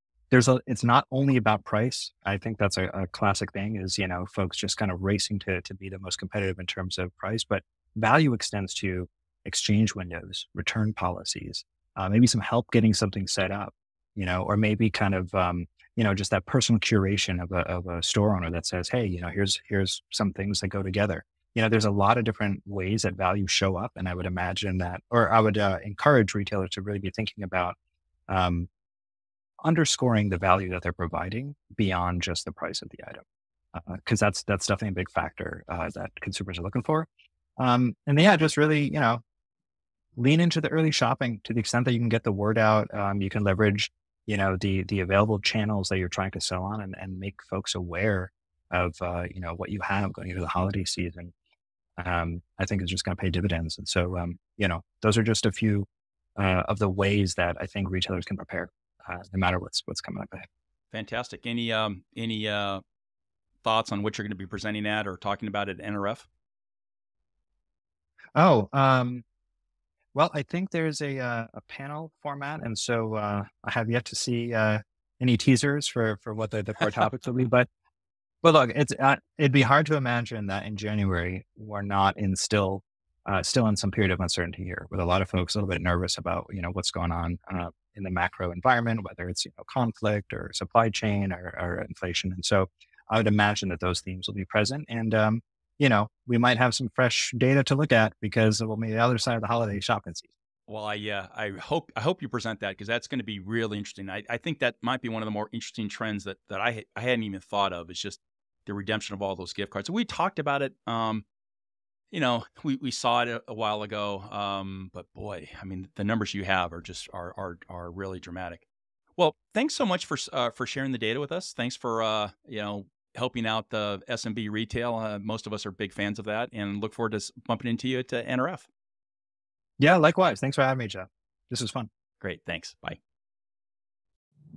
there's a, it's not only about price. I think that's a, a, classic thing is, you know, folks just kind of racing to, to be the most competitive in terms of price, but value extends to exchange windows, return policies, uh, maybe some help getting something set up, you know, or maybe kind of, um, you know, just that personal curation of a, of a store owner that says, Hey, you know, here's, here's some things that go together. You know, there's a lot of different ways that value show up. And I would imagine that, or I would uh, encourage retailers to really be thinking about, um, underscoring the value that they're providing beyond just the price of the item, because uh, that's that's definitely a big factor uh, that consumers are looking for. Um, and yeah, just really you know lean into the early shopping to the extent that you can get the word out. Um, you can leverage you know the the available channels that you're trying to sell on and, and make folks aware of uh, you know what you have going into the holiday season. Um, I think is just going to pay dividends. And so um, you know those are just a few uh, of the ways that I think retailers can prepare uh, no matter what's what's coming up ahead. Fantastic. Any um, any uh, thoughts on what you're going to be presenting at or talking about at NRF? Oh, um, well, I think there's a uh, a panel format, and so uh, I have yet to see uh, any teasers for for what the, the core topics will be. But but look, it's uh, it'd be hard to imagine that in January we're not in still uh, still in some period of uncertainty here, with a lot of folks a little bit nervous about you know what's going on uh, in the macro environment, whether it's you know conflict or supply chain or, or inflation. And so I would imagine that those themes will be present, and um, you know we might have some fresh data to look at because it will be the other side of the holiday shopping season. Well, I uh, I hope I hope you present that because that's going to be really interesting. I, I think that might be one of the more interesting trends that that I I hadn't even thought of. It's just the redemption of all those gift cards. We talked about it um, you know, we, we saw it a, a while ago, um, but boy, I mean, the numbers you have are just are are are really dramatic. Well, thanks so much for uh, for sharing the data with us. Thanks for uh, you know helping out the SMB retail. Uh, most of us are big fans of that, and look forward to bumping into you at uh, NRF. Yeah, likewise. Thanks for having me, Jeff. This was fun. Great. Thanks. Bye.